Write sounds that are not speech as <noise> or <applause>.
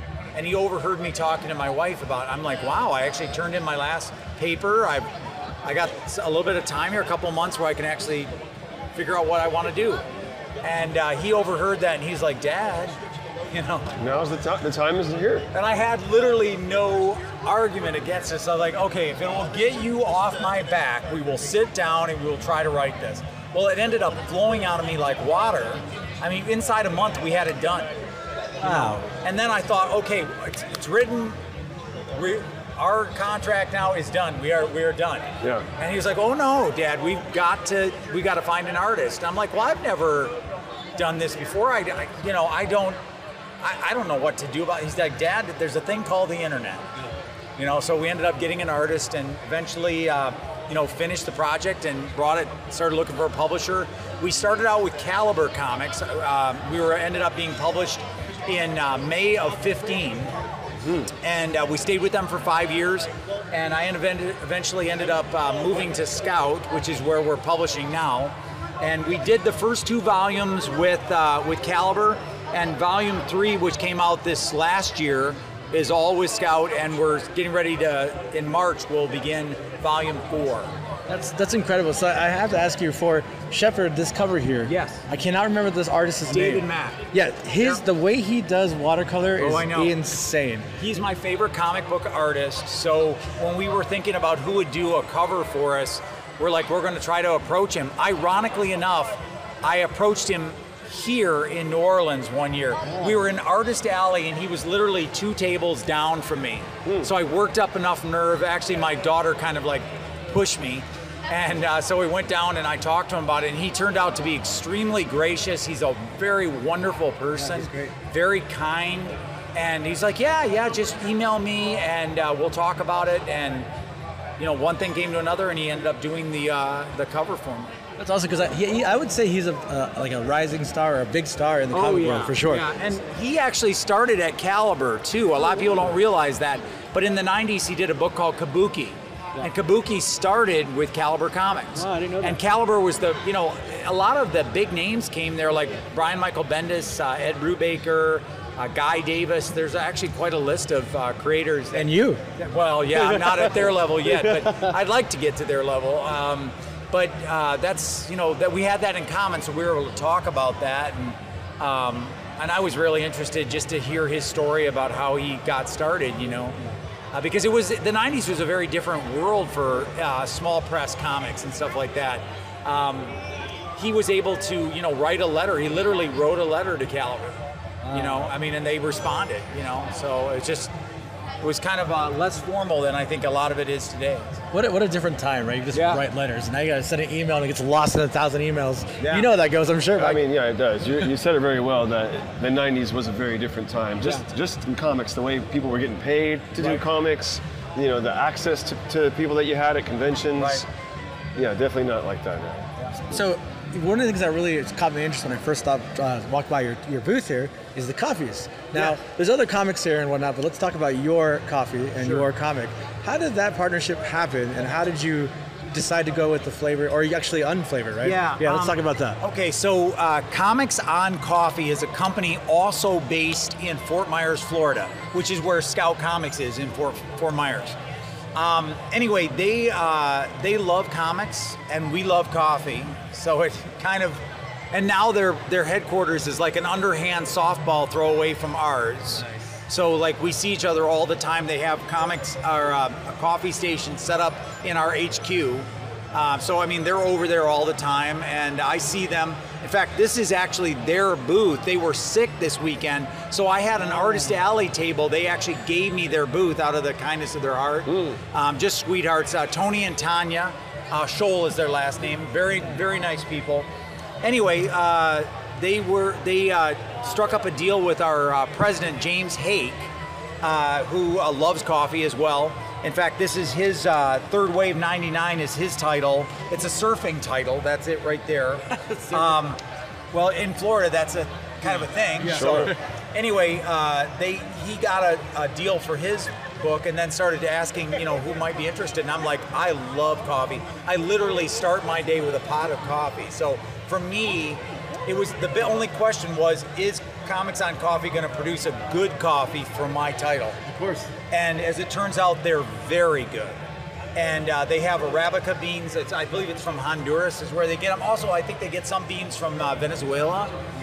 And he overheard me talking to my wife about, I'm like, wow, I actually turned in my last paper. I've, I got a little bit of time here, a couple months where I can actually figure out what I want to do. And uh, he overheard that and he's like, Dad, <laughs> you know. Now's the time. The time is here. And I had literally no argument against this. I was like, okay, if it will get you off my back, we will sit down and we will try to write this. Well, it ended up flowing out of me like water. I mean, inside a month, we had it done. Wow. And then I thought, okay, it's, it's written. We, our contract now is done. We are we are done. Yeah. And he was like, "Oh no, Dad, we've got to we got to find an artist." And I'm like, "Well, I've never done this before. I, I- you know I don't I, I don't know what to do about." It. He's like, "Dad, there's a thing called the internet." You know, so we ended up getting an artist and eventually uh, you know finished the project and brought it started looking for a publisher. We started out with Caliber Comics. Uh, we were ended up being published in uh, May of 15 and uh, we stayed with them for five years. And I ended, eventually ended up uh, moving to Scout, which is where we're publishing now. And we did the first two volumes with uh, with Caliber, and volume three, which came out this last year, is all with Scout. And we're getting ready to in March. We'll begin volume four. That's that's incredible. So I have to ask you for Shepard, this cover here. Yes. I cannot remember this artist's name. David Mack. Yeah, his the way he does watercolor Oh, is I know. insane. He's my favorite comic book artist. So when we were thinking about who would do a cover for us, we're like, we're going to try to approach him. Ironically enough, I approached him here in New Orleans one year. We were in Artist Alley, and he was literally two tables down from me. So I worked up enough nerve. Actually, my daughter kind of like pushed me. And uh, so we went down and I talked to him about it, and he turned out to be extremely gracious. He's a very wonderful person, very kind. And he's like, Yeah, yeah, just email me and uh, we'll talk about it. And, you know, one thing came to another, and he ended up doing the, uh, the cover for me. That's awesome because I, he, he- I would say he's a uh, like a rising star or a big star in the comic world for sure. Oh, Yeah, and he actually started at Caliber too. A lot of people don't realize that, but in the '90s he did a book called Kabuki, and Kabuki started with Caliber Comics. Oh, I didn't know that. And Caliber was the you know a lot of the big names came there like Brian Michael Bendis, uh, Ed Brubaker. Uh, Guy Davis, there's actually quite a list of uh, creators. And you. Well, yeah, I'm not at their level yet, but I'd like to get to their level. Um, but uh, that's you know that we had that in common, so we were able to talk about that, and um, and I was really interested just to hear his story about how he got started, you know, uh, because it was the '90s was a very different world for uh, small press comics and stuff like that. Um, he was able to you know write a letter. He literally wrote a letter to Caliber, you know. I mean, and they responded, you know. So it's just it was kind of uh, less formal than I think a lot of it is today. What a, what a different time, right? You just write letters, and now you gotta send an email and it gets lost in a thousand emails. You know how that goes, I'm sure. I mean, yeah, it does. You, you said it very well that the '90s was a very different time. Just just in comics, the way people were getting paid to do Right. comics, you know, the access to, to people that you had at conventions. Right. Yeah, definitely not like that now. So one of the things that really caught my interest when I first stopped, uh, walked by your, your booth here is the coffees. Now, there's other comics here and whatnot, but let's talk about your coffee and your comic. How did that partnership happen, and how did you decide to go with the flavor, or you actually unflavored, right? Yeah. Yeah, let's um, talk about that. Okay, so uh, Comics on Coffee is a company also based in Fort Myers, Florida, which is where Scout Comics is in Fort, Fort Myers. Um, anyway, they uh, they love comics and we love coffee, so it kind of. And now their their headquarters is like an underhand softball throw away from ours. So like we see each other all the time. They have comics or uh, a coffee station set up in our HQ. Uh, so I mean they're over there all the time, and I see them. In fact, this is actually their booth. They were sick this weekend, so I had an artist alley table. They actually gave me their booth out of the kindness of their heart. Um, just sweethearts, uh, Tony and Tanya. Uh, Shoal is their last name. Very very nice people. Anyway, uh, they were they uh, struck up a deal with our uh, president James Hake, uh, who uh, loves coffee as well. In fact, this is his uh, Third Wave '99 is his title. It's a surfing title. That's it right there. um, well, in Florida, that's a kind of a thing. Yeah. So Sure. anyway, uh, they he got a, a deal for his book and then started asking, you know, who might be interested. And I'm like, I love coffee. I literally start my day with a pot of coffee. So for me, it was the bi- only question was, is Comics on Coffee going to produce a good coffee for my title? Of course. And as it turns out, they're very good. And uh, they have Arabica beans. It's, I believe it's from Honduras is where they get them. Also, I think they get some beans from uh, Venezuela.